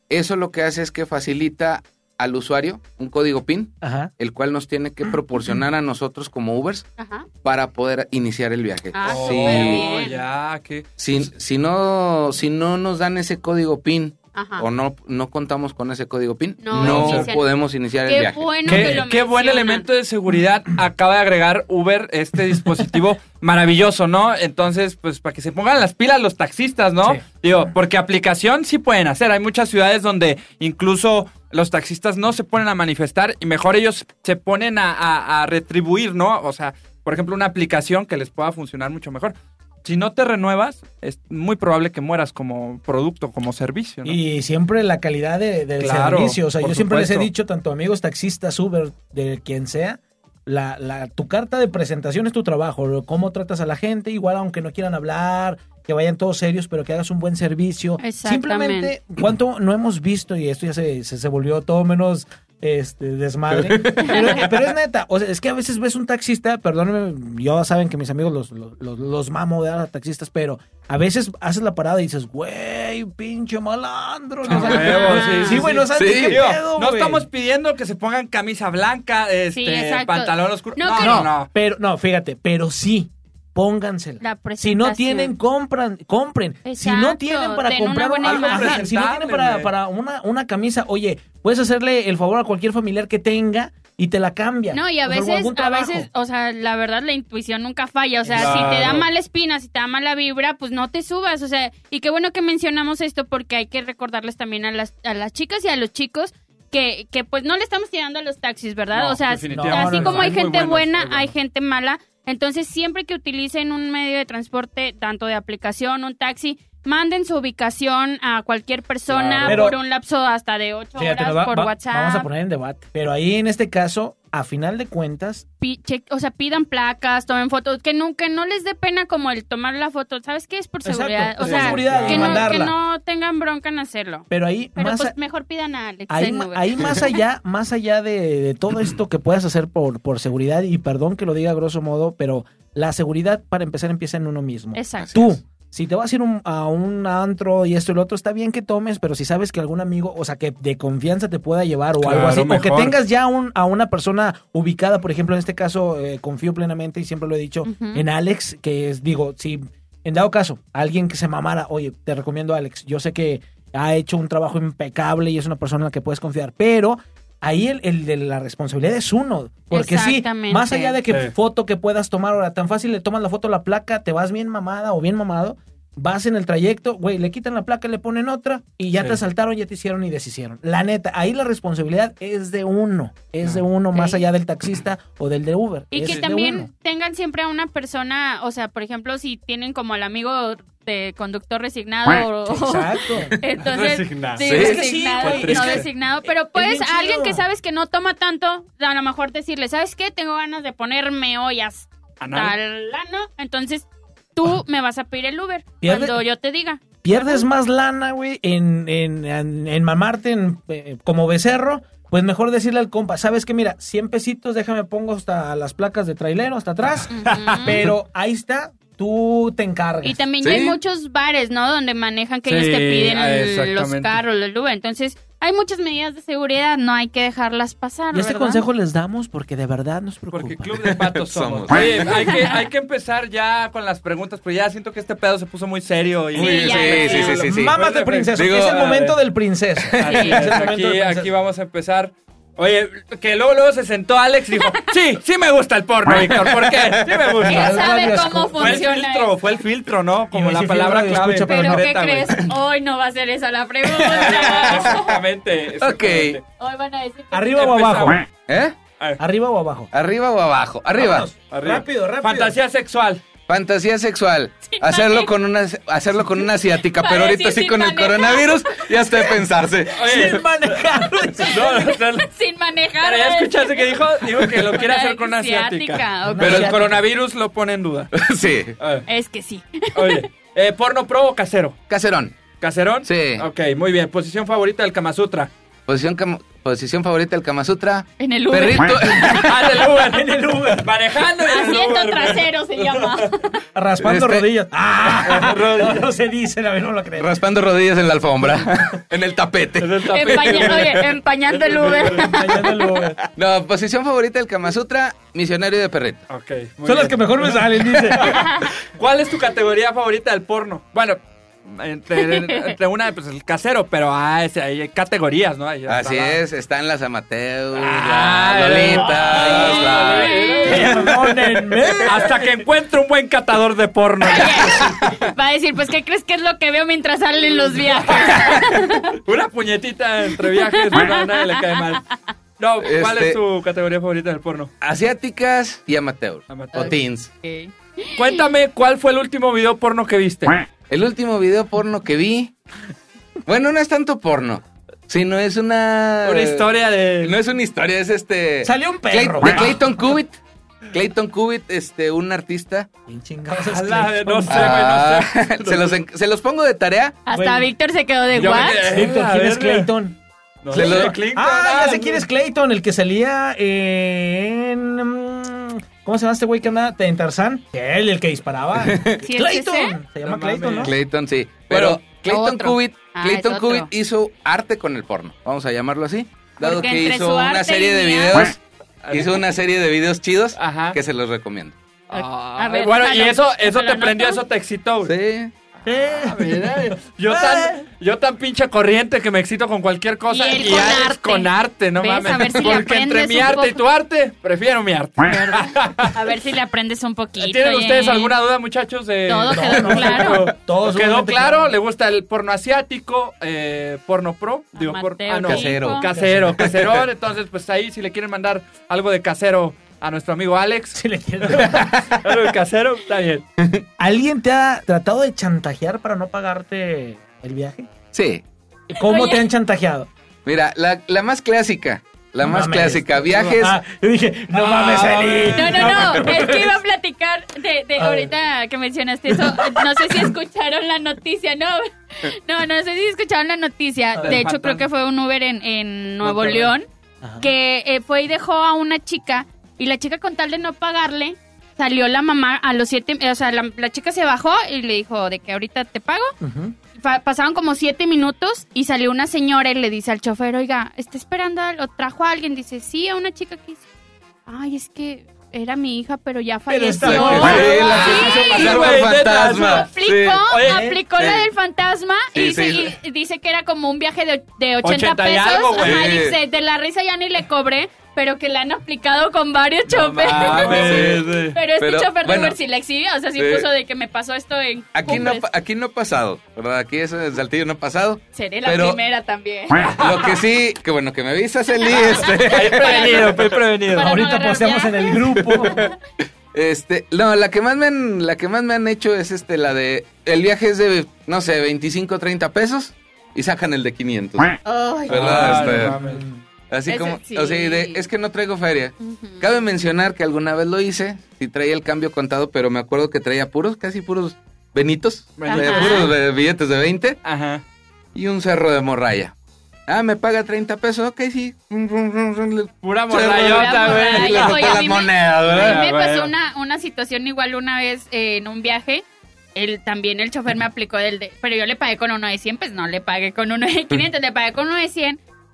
Eso lo que hace es que facilita al usuario un código PIN, Ajá. el cual nos tiene que proporcionar a nosotros como Ubers Ajá. para poder iniciar el viaje. Ah, Oh, súper bien. ya, que. Si, si no, si no nos dan ese código PIN Ajá. o no, no contamos con ese código PIN, Ah. No no, inician. podemos iniciar el Qué viaje. bueno que Qué, lo qué buen mencionan. elemento de seguridad acaba de agregar Uber, este dispositivo maravilloso, ¿no? Entonces, pues para que se pongan las pilas los taxistas, ¿no? Sí. Digo, porque aplicación sí pueden hacer. Hay muchas ciudades donde incluso los taxistas no se ponen a manifestar y mejor ellos se ponen a, a- a retribuir, ¿no? O sea, por ejemplo, una aplicación que les pueda funcionar mucho mejor. Si no te renuevas, es muy probable que mueras como producto, como servicio, ¿no? Y siempre la calidad de, del Claro, servicio. O sea, yo por siempre les he supuesto. dicho, tanto amigos taxistas, Uber, de quien sea, la, la, tu carta de presentación es tu trabajo. lo- Cómo tratas a la gente, igual aunque no quieran hablar, que vayan todos serios, pero que hagas un buen servicio. Exactamente. Simplemente, ¿cuánto no hemos visto? Y esto ya se, se, se volvió todo menos este, desmadre. Pero, pero es neta, o sea, es que a veces ves un taxista, perdónenme, yo saben que mis amigos los, los, los, los mamo de a taxistas, pero a veces haces la parada y dices, güey, pinche malandro. Ah, No sabes- huevo, sí, sí, sí, güey, sí. no sabes Sí. ni qué Digo, pedo, no güey. estamos pidiendo que se pongan camisa blanca, este, exacto. pantalón oscuro. No, No, que- no, No, no. pero no, fíjate, pero sí, póngansela. La si no presentación. tienen, compran, compren. si Exacto, no tienen para den una comprar buena algo, imagen. ajá, si no tienen para, Presentable, para una, una camisa, oye, puedes hacerle el favor a cualquier familiar que tenga y te la cambia. No, y a O sea, o veces, Pues, algún a trabajo. veces, o sea, la verdad la intuición nunca falla. O sea, si te da Claro. mala espina, si te da mala vibra, pues no te subas. O sea, y qué bueno que mencionamos esto porque hay que recordarles también a las, a las chicas y a los chicos que, que pues no le estamos tirando a los taxis, ¿verdad? No, o sea, así No, definitivamente. no, no, como hay muy gente buenos, buena, muy buenos. hay gente mala. Entonces, siempre que utilicen un medio de transporte, tanto de aplicación, un taxi, manden su ubicación a cualquier persona Claro. por Pero- un lapso hasta de ocho Fíjate, horas nos va- por va- WhatsApp. Vamos a poner en debate. Pero ahí en este caso, a final de cuentas, pi- che- o sea, pidan placas, tomen fotos, que no, que no les dé pena como el tomar la foto, ¿sabes qué? Es por Exacto, seguridad, es por o sea, seguridad, que, y no, que mandarla. no tengan bronca en hacerlo. pero ahí Pero más pues a- mejor pidan a Alex. Ahí, en ma- Uber. ahí más allá, más allá de, de todo esto que puedas hacer por, por seguridad, y perdón que lo diga a grosso modo, pero la seguridad para empezar empieza en uno mismo. Exacto. Tú, si te vas a ir un- a un antro y esto y lo otro, está bien que tomes, pero si sabes que algún amigo, o sea, que de confianza te pueda llevar o algo Claro, así, o que mejor. tengas ya un- a una persona ubicada, por ejemplo, en este caso, eh, confío plenamente y siempre lo he dicho Ujú. en Alex, que es, digo, si en dado caso, alguien que se mamara, oye, te recomiendo a Alex, yo sé que ha hecho un trabajo impecable y es una persona en la que puedes confiar, pero ahí el, el de la responsabilidad es uno, porque sí, Exactamente. más allá de que Sí. foto que puedas tomar, ahora tan fácil le tomas la foto, a la placa, te vas bien mamada o bien mamado, vas en el trayecto, güey, le quitan la placa, le ponen otra y ya Sí. te asaltaron, ya te hicieron y deshicieron. La neta, ahí la responsabilidad es de uno, es de uno Ah. Ok. más allá del taxista o del de Uber. Y es que de uno. también tengan siempre a una persona, o sea, por ejemplo, si tienen como al amigo de conductor resignado o, Exacto. Entonces, Resignado. sí, Sí. resignado Es que sí, y güey. no Es que- designado, pero es puedes bien a alguien chido. que sabes que no toma tanto, a lo mejor decirle, ¿sabes qué? Tengo ganas de ponerme hoy hasta Anal. el ano, entonces tú me vas a pedir el Uber Pierde- cuando yo te diga. Pierdes más lana, güey, en, en, en- en mamarte en, eh, como becerro. Pues mejor decirle al compa, ¿sabes qué? Mira, 100 pesitos, déjame pongo hasta las placas de trailero, hasta atrás. Ujú. Pero ahí está, tú te encargas. Y también ya Sí. hay muchos bares, ¿no? Donde manejan que ellos Sí, te piden ah, el- los exactamente. carros, los Uber. Entonces, hay muchas medidas de seguridad, no hay que dejarlas pasar. Y este ¿verdad? consejo les damos porque de verdad nos preocupa. Porque Club de Patos somos. Somos. Oye, hay que, hay que empezar ya con las preguntas, pero ya siento que este pedo se puso muy serio. Y Sí, Sí, ya, sí, sí, sí, sí, sí. Mamas de princesa. Digo, es el a momento ver. del princeso. Así es, este Es el momento aquí, del princeso. aquí vamos a empezar. Oye, que luego, luego se sentó Alex y dijo, sí, sí me gusta el porno, Víctor, ¿por qué? Sí me ¿Quién Al gusta. sabe radio cómo escu- Fue el funciona filtro, eso? fue el filtro, ¿no? Como Y la sí, palabra sí, clave. escucha, pero Pero no. ¿qué Neta, güey. crees? Hoy no va a ser esa la pregunta. Exactamente. exactamente. Ok. Hoy van a decir... que- ¿Arriba o abajo? Empezamos. ¿Eh? ¿Arriba o abajo? ¿Arriba o abajo? Arriba. Vámonos. Arriba. Rápido, rápido. Fantasía sexual. Fantasía sexual. hacerlo con una hacerlo con una asiática, pero Parecía ahorita sí sin con el manejar. coronavirus ya está de pensarse. Oye, Sin manejar. no, no, no. Sin manejar. Pero ya güey. escuchaste que dijo, dijo que lo quiere hacer con una Asiática, asiática. ok. Pero el Asiática. coronavirus lo pone en duda. sí. Ah, Es que sí. Oye, eh, porno pro o casero. Caserón. ¿Caserón? Sí. Ok, muy bien. Posición favorita del Kama Sutra. Posición cam- posición favorita del Kama Sutra. En el Uber. Perrito. Ah, del Uber. En el Uber. Manejando en el Uber, Asiento güey. trasero se llama. Raspando Este- rodillas. ¡Ah! No, no se dice, la verdad no lo creo. raspando rodillas en la alfombra, en el tapete. En el tapete. Empaña- oye, empañando el Uber. No, posición favorita del Kama Sutra, misionario de perrito. Ok. muy Son las bien. que mejor me salen, dice. ¿Cuál es tu categoría favorita del porno? Bueno, entre, entre una, pues el casero, pero ah, ese, ahí hay categorías, ¿no? Ahí está Así la- es, están las amateurs, Ah, las eh. lolitas, la- Perdónenme. Hasta que encuentre un buen catador de porno. Va a decir, pues, ¿qué crees que es lo que veo mientras salen los viajes? una puñetita entre viajes, no, a nadie le cae mal. No, ¿cuál Este- es tu categoría favorita del porno? asiáticas y amateur. Amateur. O teens. Ok. Cuéntame cuál fue el último video porno que viste. El último video porno que vi, bueno, no es tanto porno, sino es una... Eh, Una historia de. No es una historia, es este... Salió un perro. de Clayton Cubitt. Clayton Cubitt, este, un artista. Bien chingados es Ala, Clayton. no sé, Ah, güey, no sé. se, los, en- se los pongo de tarea. Hasta Güey. Víctor se quedó de Yo what? me- Víctor, A ¿quién ver, es Clayton? No, Se lo- Clinton, Ah, ya sé no. quién es Clayton, el que salía en... mm, ¿Cómo se llama este güey que anda? ¿En Tarzán? Él, el que disparaba. ese? Clayton. Se No llama Clayton, ¿no? mames. Clayton, sí. Pero Bueno, Clayton otro. Cubitt, Ah, Clayton es otro. Cubitt hizo arte con el porno. Vamos a llamarlo así. Dado Porque que entre hizo su una arte serie y de mi videos. Hizo una serie de videos chidos Ajá. que se los recomiendo. Ah, A ver, bueno, y jalo. eso, eso ¿Se te lo prendió, anoto? eso te excitó. güey. Sí. Ah, mira, Yo tan, yo tan pinche corriente que me excito con cualquier cosa Y él y, con Alex arte. con arte, no ¿Ves? mames. A ver si le Porque entre aprendes mi un arte y poco. tu arte, prefiero mi arte. A ver si le aprendes un poquito. ¿Tienen oye. ustedes alguna duda, muchachos? De... pues, Todo quedó no, claro. no. Todo quedó sumamente claro, claro. le gusta el porno asiático, eh, porno pro, digo, por, Amateur, ah, no, Casero. rico. casero, caserón. Entonces, pues ahí, si le quieren mandar algo de casero a nuestro amigo Alex, Si le quieres. algo de casero, está bien. ¿Alguien te ha tratado de chantajear para no pagarte el viaje? Sí. ¿Cómo Oye. te han chantajeado? Mira, la, la más clásica. La No más mames. clásica. Viajes. Ah, yo dije, no mames, Eli. No, no, no. Es que iba a platicar de, de A ver. ahorita que mencionaste eso. No sé si escucharon la noticia, no. No, no sé si escucharon la noticia. ver, De hecho, faltan. creo que fue un Uber en, en Nuevo Monterrey. León Ajá. que eh, fue y dejó a una chica y la chica con tal de no pagarle salió la mamá a los siete, eh, o sea, la, la chica se bajó y le dijo de que ahorita te pago. Ujú. Fa- pasaron como siete minutos y salió una señora y le dice al chofer, oiga, está esperando, al- o trajo a alguien. Dice, sí, a una chica que dice, ay, es que era mi hija, pero ya falleció. está bien. Sí, la que se hizo Sí. pasar por güey, neta, fantasma. Sí. Aplicó, Oye, aplicó la sí. del fantasma y, Sí, dice, sí. y dice que era como un viaje de, de 80, 80 y pesos. algo, güey. Ajá, y Sí. dice, de la risa ya ni le cobré, pero que la han aplicado con varios choferes. mames, güey. pero este Pero, chofer bueno. de Uber sí la exhibió, o sea, sí Sí. puso de que me pasó esto en Aquí no, cumbres. pa- aquí no ha pasado, ¿verdad? Aquí eso en Saltillo no ha pasado. Seré la pero- primera también. Lo que sí, que bueno, que me avisas, Eli, este. Ahí prevenido, ahí prevenido. Para- no Ahorita agarrar posteamos en el viajes. grupo. Este, no, la que más me han, la que más me han hecho es este, la de, el viaje es de, no sé, 25, 30 pesos y sacan el de 500. ¿Verdad? Ah, Este, no mames. así Ese como, sí. o sea, y de, es que no traigo feria. Cabe mencionar que alguna vez lo hice, sí traía el cambio contado, pero me acuerdo que traía puros, casi puros benitos, Ajá. traía puros eh, billetes de 20 Ajá. y un cerro de morralla. Ah, me paga 30 pesos, ok, sí. Pura Pura pues, morrayota, güey. morralla. Le oye, solté a las mí me- monedas, A ¿verdad? mí me bueno. pasó una, una situación igual una vez eh, en un viaje. El, también el chofer me aplicó del de... Pero yo le pagué con uno de 100, pues no le pagué con uno de 500, le pagué con uno de 100.